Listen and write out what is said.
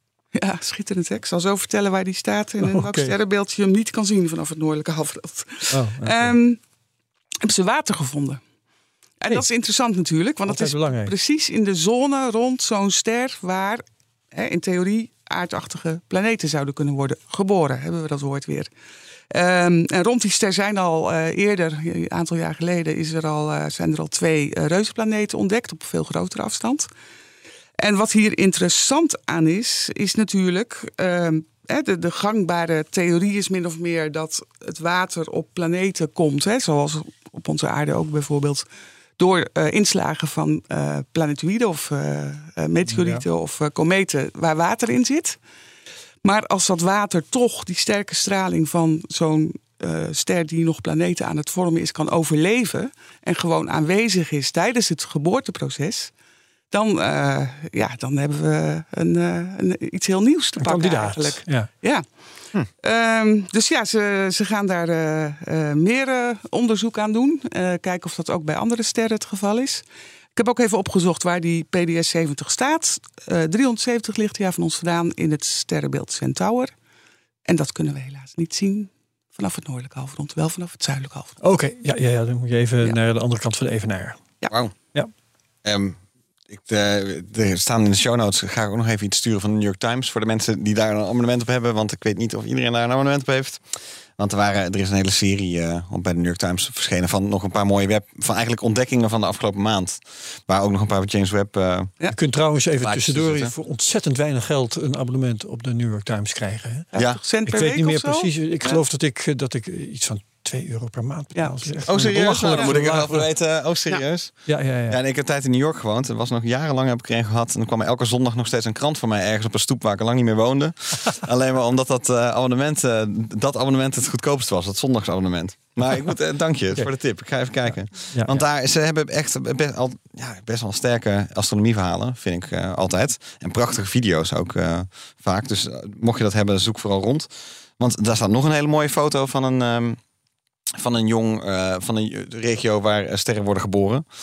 ja, schitterend. Hè? Ik zal zo vertellen waar die staat en in Oh, welk oké. sterrenbeeld je hem niet kan zien vanaf het noordelijke halfrond. Oh. Ehm, hebben ze water gevonden. En dat is interessant natuurlijk, want Altijd het is belangrijk. precies in de zone rond zo'n ster waar hè, in theorie aardachtige planeten zouden kunnen worden geboren. Hebben we dat woord weer. Ehm, en rond die ster zijn al eh, eerder, een aantal jaar geleden, is er al, eh, zijn er al twee eh, reuzenplaneten ontdekt op veel grotere afstand. En wat hier interessant aan is, is natuurlijk. ehm, de, de gangbare theorie is min of meer dat het water op planeten komt, hè, zoals op onze aarde ook bijvoorbeeld, door inslagen van eh planetoïden of meteorieten of kometen waar water in zit. Maar als dat water toch die sterke straling van zo'n eh, ster die nog planeten aan het vormen is, kan overleven en gewoon aanwezig is tijdens het geboorteproces, dan, eh, ja, dan hebben we een, eh, een, iets heel nieuws te Een pakken kandidaat. eigenlijk. Ja. Ja. Ehm, dus ja, ze, ze gaan daar meer onderzoek aan doen. Eh, kijken of dat ook bij andere sterren het geval is. Ik heb ook even opgezocht waar die PDS 70 staat. Eh 370 lichtjaar van ons vandaan in het sterrenbeeld Centaur. En dat kunnen we helaas niet zien vanaf het noordelijke halfrond. Wel vanaf het zuidelijke halfrond. Oké, ja, ja, ja, dan moet je even Ja. naar de andere kant van de evenaar. Wauw. Ja. Ehm, ik, eh, er staan in de show notes, ga ik ook nog even iets sturen van de New York Times voor de mensen die daar een abonnement op hebben, want ik weet niet of iedereen daar een abonnement op heeft. Want er, waren, er is een hele serie eh, op bij de New York Times verschenen van nog een paar mooie web, van eigenlijk ontdekkingen van de afgelopen maand. Waar ook nog een paar James Webb. eh, Je kunt trouwens even tussendoor voor ontzettend weinig geld een abonnement op de New York Times krijgen. Hè? 50 Ja. cent Ik per weet week niet meer precies. Ik Ja. geloof dat ik, eh, dat ik iets van 2 euro per maand Ja. betaald. Oh, serieus? Nou, dan moet ik wel weten. Oh, serieus? Ja, ja, ja. Ja, en ik heb tijd in New York gewoond. Er was nog jarenlang heb ik er een gehad. En dan kwam er elke zondag nog steeds een krant van mij ergens op een stoep waar ik al lang niet meer woonde. Alleen maar omdat dat eh, abonnement, eh, dat abonnement het goedkoopst was, dat zondagsabonnement. Maar ik moet, eh, dank je voor de tip. Ik ga even kijken. Ja, Want ja. daar, ze hebben echt best, al, ja, best wel sterke astronomieverhalen, vind ik eh, altijd. En prachtige video's ook eh, vaak. Dus mocht je dat hebben, zoek vooral rond. Want daar staat nog een hele mooie foto van een, ehm, van een jong, eh, van een regio waar sterren worden geboren.